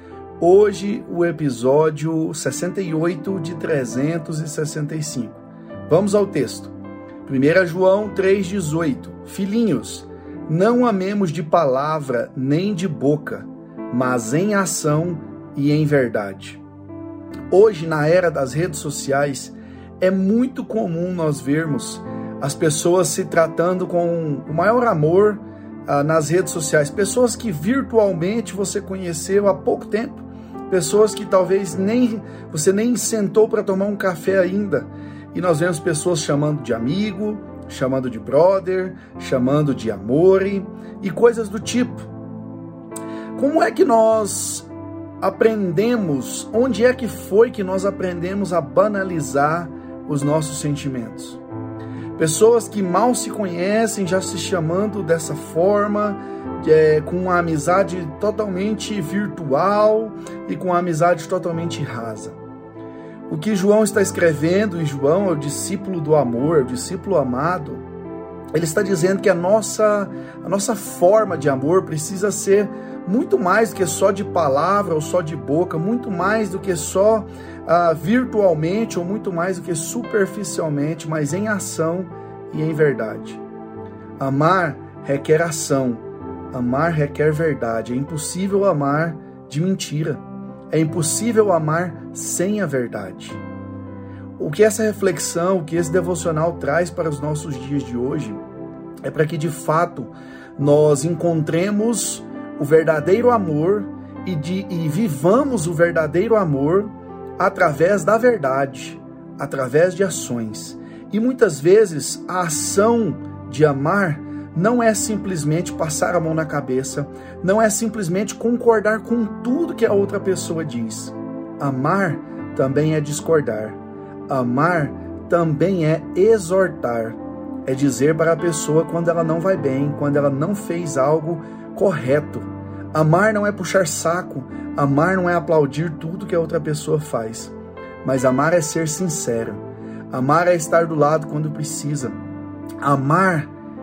Hoje, o episódio 68 de 365. Vamos ao texto. 1 João 3,18: Filhinhos, não amemos de palavra nem de boca, mas em ação e em verdade. Hoje, na era das redes sociais, é muito comum nós vermos as pessoas se tratando com o maior amor ah, nas redes sociais, pessoas que virtualmente você conheceu há pouco tempo, pessoas que talvez nem você nem sentou para tomar um café ainda, e nós vemos pessoas chamando de amigo, chamando de brother, chamando de amor e coisas do tipo. Como é que nós aprendemos? Onde é que foi que nós aprendemos a banalizar os nossos sentimentos? Pessoas que mal se conhecem já se chamando dessa forma, é, com uma amizade totalmente virtual e com uma amizade totalmente rasa. O que João está escrevendo, e João é o discípulo do amor, é o discípulo amado, ele está dizendo que a nossa, a nossa forma de amor precisa ser muito mais do que só de palavra ou só de boca, muito mais do que só uh, virtualmente ou muito mais do que superficialmente, mas em ação e em verdade. Amar requer ação, amar requer verdade. É impossível amar de mentira, é impossível amar sem a verdade. O que essa reflexão, o que esse devocional traz para os nossos dias de hoje é para que de fato nós encontremos o verdadeiro amor e, de, e vivamos o verdadeiro amor através da verdade, através de ações. E muitas vezes a ação de amar não é simplesmente passar a mão na cabeça, não é simplesmente concordar com tudo que a outra pessoa diz. Amar também é discordar. Amar também é exortar. É dizer para a pessoa quando ela não vai bem, quando ela não fez algo correto. Amar não é puxar saco, amar não é aplaudir tudo que a outra pessoa faz, mas amar é ser sincero. Amar é estar do lado quando precisa. Amar